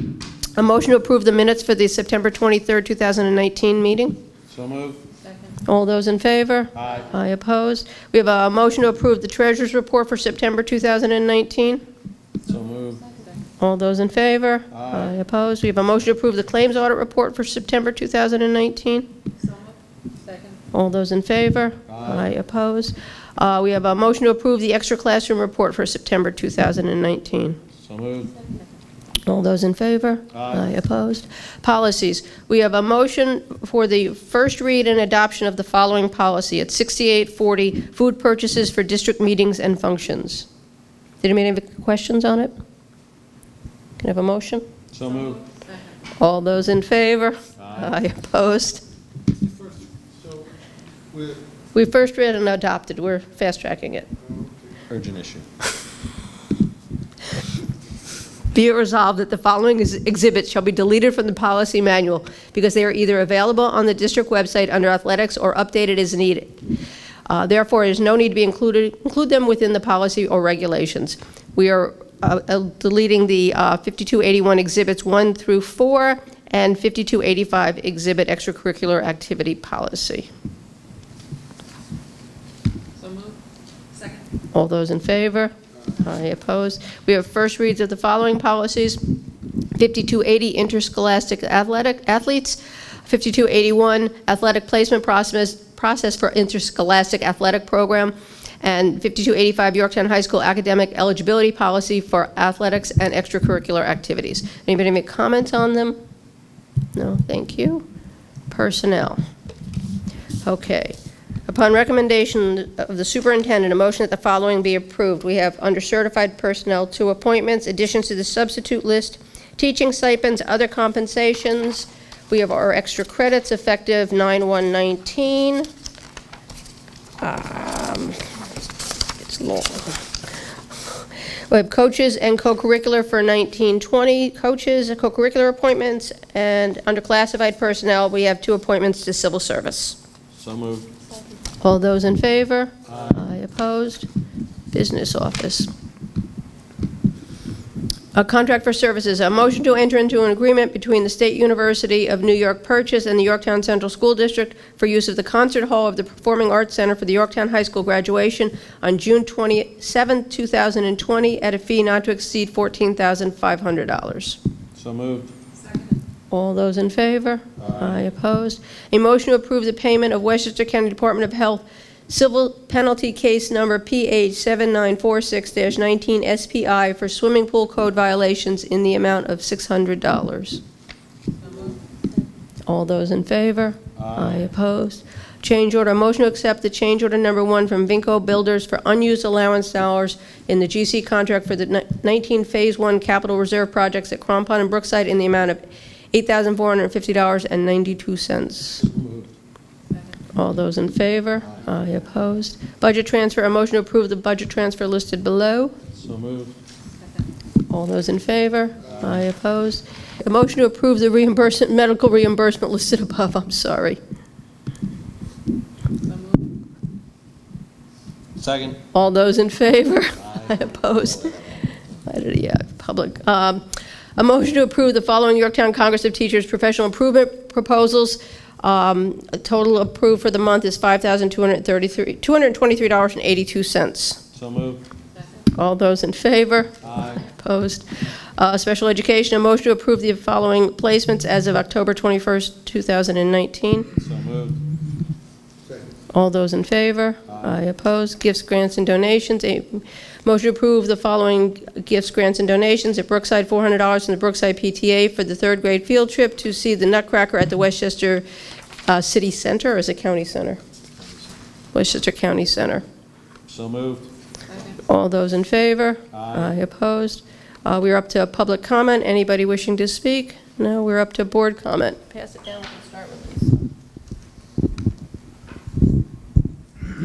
A motion to approve the minutes for the September 23rd, 2019 meeting. So moved. All those in favor? Aye. I oppose. We have a motion to approve the treasurer's report for September 2019. So moved. All those in favor? Aye. Opposed? We have a motion to approve the claims audit report for September 2019. Second. All those in favor? Aye. Opposed? Uh, We have a motion to approve the extra classroom report for September 2019. So moved. All those in favor? Aye. Opposed? Policies. We have a motion for the first read and adoption of the following policy at 6840, food purchases for district meetings and functions. Did anybody have questions on it? Can I have a motion? So moved. All those in favor? Aye. Opposed? First, so with, We first read and adopted, we're fast-tracking it. Urgent issue. Be it resolved that the following ex- exhibits shall be deleted from the policy manual because they are either available on the district website under athletics or updated as needed. Uh, Therefore, there's no need to be included, include them within the policy or regulations. We are uh, uh, deleting the uh, 5281 exhibits 1 through 4 and 5285 exhibit extracurricular activity policy. So moved. Second. All those in favor? Aye, opposed? We have first reads of the following policies. 5280, interscholastic athletic, athletes. 5281, athletic placement process, process for interscholastic athletic program. And 5285, Yorktown High School academic eligibility policy for athletics and extracurricular activities. Anybody make comments on them? No, thank you. Personnel. Okay. Upon recommendation of the superintendent, a motion that the following be approved. We have under certified personnel, two appointments, additions to the substitute list, teaching stipends, other compensations. We have our extra credits effective 9/119. Um, It's long. We have coaches and co-curricular for 1920, coaches, co-curricular appointments, and under classified personnel, we have two appointments to civil service. So moved. All those in favor? Aye. Opposed? Business office. A contract for services, a motion to enter into an agreement between the State University of New York Purchase and the Yorktown Central School District for use of the concert hall of the Performing Arts Center for the Yorktown High School graduation on June 27, 2020, at a fee not to exceed $14,500. So moved. Second. All those in favor? Aye. Opposed? A motion to approve the payment of Westchester County Department of Health civil penalty case number PH 7946-19 SPI for swimming pool code violations in the amount of $600. All those in favor? Aye. Opposed? Change order, motion to accept the change order number one from Vinco Builders for unused allowance dollars in the GC contract for the ni- 19 Phase 1 Capital Reserve projects at Crampon and Brookside in the amount of $8,450.92. Moved. All those in favor? Aye. Opposed? Budget transfer, a motion to approve the budget transfer listed below. So moved. All those in favor? Aye. Opposed? A motion to approve the reimbursement, medical reimbursement listed above, I'm sorry. So moved. Second. All those in favor? I oppose. Yeah, public. Um, A motion to approve the following Yorktown Congress of Teachers professional improvement proposals. Um, a Total approved for the month is $5,233 $223.82. So moved. All those in favor? Aye. Opposed. Uh, Special education, a motion to approve the following placements as of October 21st, 2019. So moved. second, All those in favor? Aye. Opposed? Gifts, grants, and donations. A Motion to approve the following gifts, grants, and donations. At Brookside, $400 from the Brookside PTA for the third grade field trip to see the Nutcracker at the Westchester uh, City Center, or is it County Center? Westchester County Center. So moved. Second. All those in favor? Aye. Opposed? Uh, We're up to public comment. Anybody wishing to speak? No, we're up to board comment. Pass it down, we'll start with Lisa.